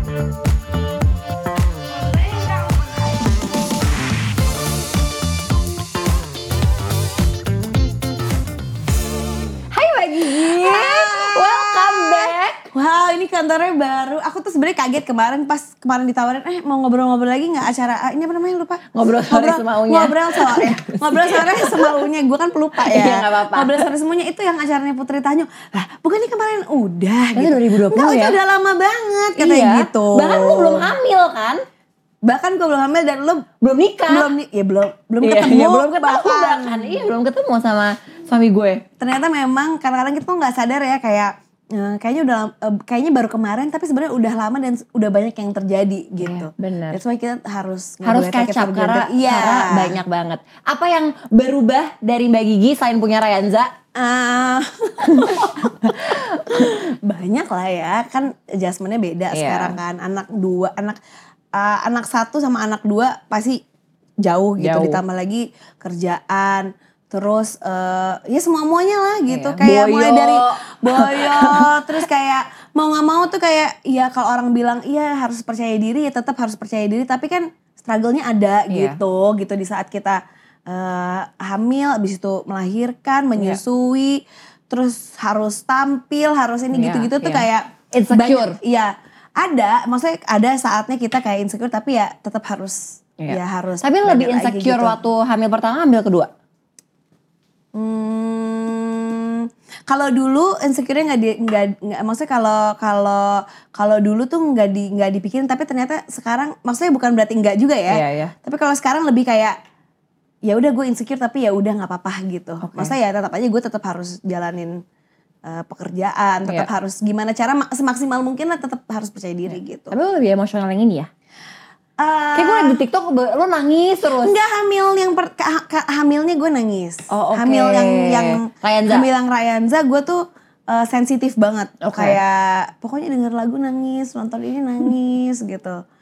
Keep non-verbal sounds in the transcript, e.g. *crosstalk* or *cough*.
Hai lagi. Welcome back. Wow, ini kantornya baru. Aku tuh sebenarnya kaget kemarin pas kemarin ditawarin, eh mau ngobrol-ngobrol lagi nggak acara ah, ini apa namanya lupa? Ngobrol sore semaunya. Ngobrol *laughs* sore, ngobrol sore semaunya. Gue kan pelupa ya. Iya, nggak apa-apa. Ngobrol sore semuanya itu yang acaranya Putri Tanyo. Lah, bukan ini kemarin udah? gitu. Itu 2020 Nggak, ya? Iya. itu udah lama banget katanya gitu. Bahkan lu belum hamil kan? bahkan gue belum hamil dan lo Belum nikah. belum ni- ya belum belum Iya, ketemu kan. Iya, iya, belum ketemu bahkan. bahkan. Iya, belum ketemu sama suami gue. ternyata memang kadang-kadang kita tuh nggak sadar ya kayak eh, kayaknya udah lam- eh, kayaknya baru kemarin tapi sebenarnya udah lama dan s- udah banyak yang terjadi gitu. Iya, benar. That's why kita harus Harus ngeliatnya catch up kita karena, bergantung. iya. karena banyak banget. Apa yang berubah dari Mbak Gigi selain punya Rayanza? Ah. *laughs* banyak lah ya kan adjustmentnya Iya. beda sekarang kan anak dua anak eh, anak satu sama anak dua pasti jauh gitu Jauh. ditambah lagi kerjaan terus eh, ya semua muanya lah gitu Iya. kayak mulai Boyo. dari boyo terus kayak mau nggak mau tuh kayak ya kalau orang bilang iya harus percaya diri ya tetap harus percaya diri tapi kan struggle-nya ada Iya. gitu gitu di saat kita eh, hamil abis itu Iya. melahirkan menyusui terus harus tampil harus ini Iya, gitu-gitu tuh iya. kayak Insecure. banyak- iya ada maksudnya ada saatnya kita kayak insecure tapi ya tetap harus Iya. ya harus Tapi lu balik lebih lagi insecure gitu. waktu hamil pertama, hamil kedua. Hmm, kalau dulu insecure-nya nggak di nggak nggak- maksudnya kalau kalau kalau dulu tuh nggak di nggak dipikirin tapi ternyata sekarang maksudnya bukan berarti nggak juga ya. Iya, iya. Tapi kalau sekarang lebih kayak ya udah gue insecure tapi ya udah nggak apa-apa gitu. Maksudnya ya tetap aja gue tetap harus jalanin eh, pekerjaan, tetap Iya. harus gimana cara ma- semaksimal mungkin lah tetap harus percaya diri gitu. Tapi lu lebih emosional yang ini ya? Eh, Kayak gue liat di TikTok, be- lu nangis terus. Enggak hamil yang per, ka- ka- hamilnya gue nangis. Oh, oke. Hamil yang yang Rayanza. hamil yang Rayanza gue tuh eh, sensitif banget. Oke. Kayak pokoknya denger lagu nangis, nonton ini *laughs* nangis gitu.